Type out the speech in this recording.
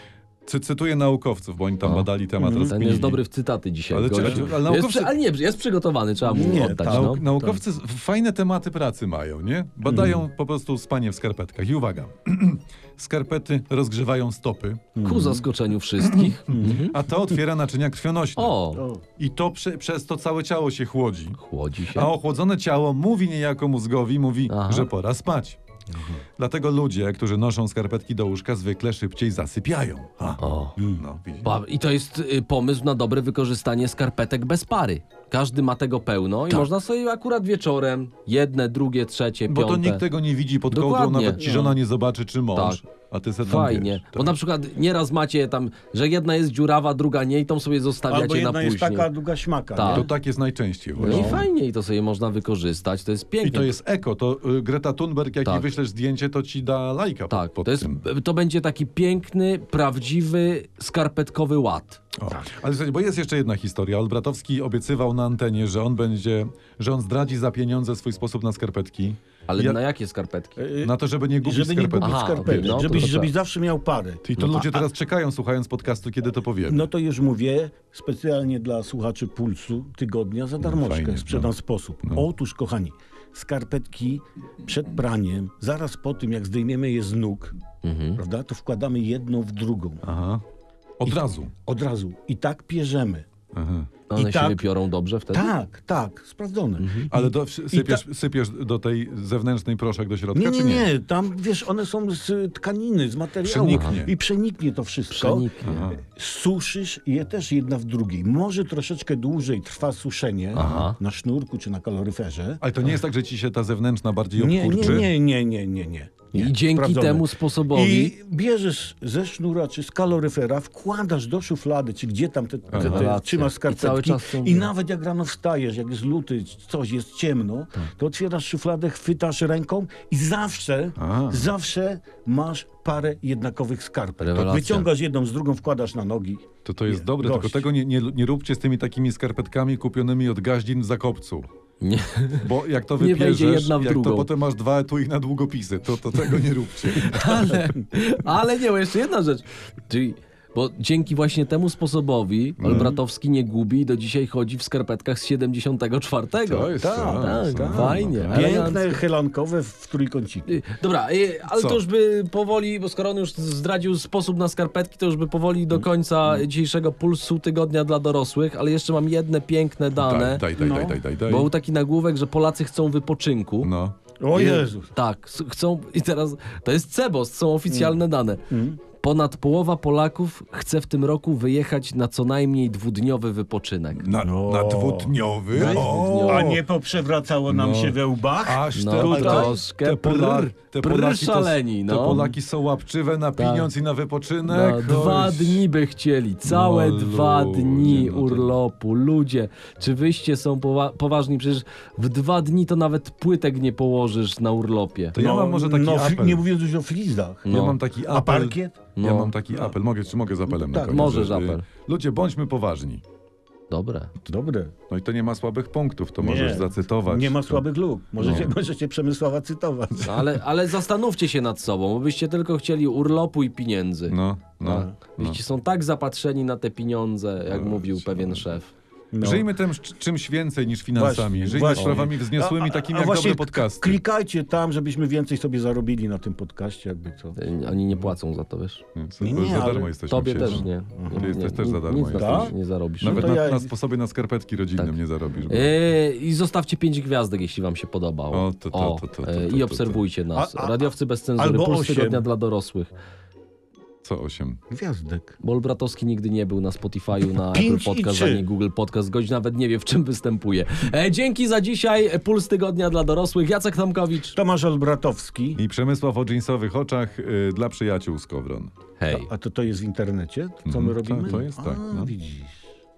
cy, cytuję naukowców, bo oni tam No. badali temat. Ten rozkminili. jest dobry w cytaty dzisiaj. Ale czy- gościu. ale- ale jest, naukowcy- przy, ale nie, jest przygotowany, trzeba mu Nie, oddać. Nau, No. naukowcy z- fajne tematy pracy mają, nie? Badają Mhm. po prostu spanie w skarpetkach. I uwaga, skarpety rozgrzewają stopy, Ku zaskoczeniu wszystkich. a to otwiera naczynia krwionośne. O, O. I to prze, przez to całe ciało się chłodzi. chłodzi się. A ochłodzone ciało mówi niejako mózgowi, mówi, Aha. Mhm. że pora spać. Dlatego ludzie, którzy noszą skarpetki do łóżka, zwykle szybciej zasypiają. A, O. no, widzisz. Ba- I to jest y, pomysł na dobre wykorzystanie skarpetek bez pary. Każdy ma tego pełno Tak. i można sobie akurat wieczorem jedne, drugie, trzecie, Bo to piąte. nikt tego nie widzi pod kołdrą, Dokładnie. No. Tak. nawet ci żona nie zobaczy, czy mąż. A ty se tam Fajnie. Wiesz, Bo na przykład nieraz macie tam, że jedna jest dziurawa, druga nie i tą sobie zostawiacie Albo na jedna później. jest taka, a druga śmaka. Tak. To tak jest najczęściej No właśnie. i fajnie i to sobie można wykorzystać, to jest piękne. I to jest eko, to y, Greta Thunberg, jak Tak. jej wyślesz zdjęcie, to ci da lajka pod- Tak, pod to, jest, tym. to będzie taki piękny, prawdziwy, skarpetkowy ład. O. Ale słuchajcie, bo jest jeszcze jedna historia. Olbratowski obiecywał na antenie, że on będzie, że on zdradzi za pieniądze swój sposób na skarpetki. Ale Ja- na jakie skarpetki? Y, Na to, żeby nie gubić żeby nie skarpetek. gubić Aha, skarpetek, okej, no tak. to żebyś, to tak. żebyś zawsze miał parę. I to ludzie teraz czekają, słuchając podcastu, kiedy to powiemy. No to już mówię specjalnie dla słuchaczy Pulsu Tygodnia za darmożkę fajnie, sprzedam no. sposób. Otóż, kochani, skarpetki przed praniem, zaraz po tym, jak zdejmiemy je z nóg, Mhm. prawda, to wkładamy jedną w drugą. Aha. Od razu. Od razu. I tak pierzemy. Aha. One i się tak- wypiorą dobrze wtedy? Tak, tak, sprawdzone. Mhm. Ale do, sypiesz, sypiesz do tej zewnętrznej proszek do środka, Nie, nie, czy nie? nie, tam wiesz, one są z y, tkaniny, z materiału Przeniknie. i przeniknie to wszystko. Przeniknie. Aha. Suszysz je też jedna w drugiej. Może troszeczkę dłużej trwa suszenie Aha. na sznurku czy na kaloryferze. Ale to nie jest tak, że ci się ta zewnętrzna bardziej Nie, nie, obkurczy? nie, nie, nie, nie, nie. Nie, I dzięki sprawdzone. temu sposobowi... I bierzesz ze sznura czy z kaloryfera, wkładasz do szuflady, czy gdzie tam te, te, Aha. te Rację. trzymasz I skarpetki. cały czas są- I nawet jak rano wstajesz, jak jest luty, czy coś jest ciemno, Tak. to otwierasz szufladę, chwytasz ręką i zawsze, A. zawsze masz parę jednakowych skarpet. Rewelacja. Wyciągasz jedną z drugą, wkładasz na nogi. To to jest Nie, dobre, gość. tylko tego nie, nie, nie róbcie z tymi takimi skarpetkami kupionymi od gaździn w Zakopcu. Nie. Bo jak to Nie wejdzie wybierzesz, jedna w jak drugą. to potem masz dwa etui na długopisy, to, to tego nie róbcie. Ale, ale nie, bo jeszcze jedna rzecz. Czyli, bo dzięki właśnie temu sposobowi Mhm. Olbratowski nie gubi i do dzisiaj chodzi w skarpetkach z 74. To jest Tak, to, tak, to- fajnie. no, Piękne, helankowe w trójkąciku. Y, Dobra, y, ale Co? to już by powoli, bo skoro on już zdradził sposób na skarpetki, to już by powoli do Mhm. końca dzisiejszego pulsu tygodnia dla dorosłych, ale jeszcze mam jedne piękne dane, Daj, no. daj, daj, No. daj, daj, daj, daj. bo był taki nagłówek, że Polacy chcą wypoczynku. No. O I- Jezus. Tak, s- chcą i teraz to jest CEBOS, są oficjalne Mm. dane. Ponad połowa Polaków chce w tym roku wyjechać na co najmniej dwudniowy wypoczynek. Na, na dwudniowy? O! A nie poprzewracało nam No. się we łbach? Aż No, te, tutaj- troszkę te, prr, Polar, te, prr Polaki to, szaleni, no. Tak. te Polaki są łapczywe na pieniądz i na wypoczynek. No, To dwa jest- dni by chcieli, całe No, dwa ludzie, dni no to- urlopu. Ludzie, czy wyście są powa- poważni? Przecież w dwa dni to nawet płytek nie położysz na urlopie. To ja mam może taki no, fli- apel. Nie mówiąc już o flizdach. No. Ja mam taki apel. A parkiet? Ja No. mam taki apel. Mogę, czy mogę z apelem Tak, na koniec? możesz Że, y, apel. Ludzie, bądźmy poważni. Dobre. Dobre. No i to nie ma słabych punktów, to Nie. możesz zacytować. No. Nie ma To- słabych luk. Możecie, możecie Przemysława cytować. No, ale, ale zastanówcie się nad sobą, bo byście tylko chcieli urlopu i pieniędzy. No, no. Tak. Wyście są tak zapatrzeni na te pieniądze, jak mówił pewien szef. No. Żyjmy tym z- czymś więcej niż finansami. Właśnie, Żyjmy właśnie. sprawami wzniosłymi, A- a- takimi a jak właśnie dobre podcasty. Klikajcie tam, żebyśmy więcej sobie zarobili na tym podcaście, jakby co. Y, Oni nie płacą za to, wiesz. Co, Nie, bo nie, za ale darmo jesteśmy Tobie przecież. też nie. Mhm. Ty jesteś też za nic- darmo Nic na jesteś. tym nie zarobisz. Nawet No to na, ja- na sposobie na skarpetki rodzinne Tak. mnie zarobisz. bo- E, I zostawcie pięć gwiazdek, jeśli wam się podobało. O, to, to, to, to, to, e, to, I to, to. obserwujcie nas. A- a- Radiowcy bez cenzury, albo puls osiem. tygodnia dla dorosłych. Co osiem? Gwiazdek. Bol Bratowski nigdy nie był na Spotify'u, na Apple Pięć i Podcast, trzy. ani Google Podcast. Gość nawet nie wie, w czym występuje. E, dzięki za dzisiaj. Puls tygodnia dla dorosłych. Jacek Tomkowicz. Tomasz Olbratowski. I Przemysław o dżinsowych oczach y, dla przyjaciół z Kowron. Tak. Hej. A to to jest w internecie? To, co Mhm, my robimy? to- to jest tak, A, no. widzisz.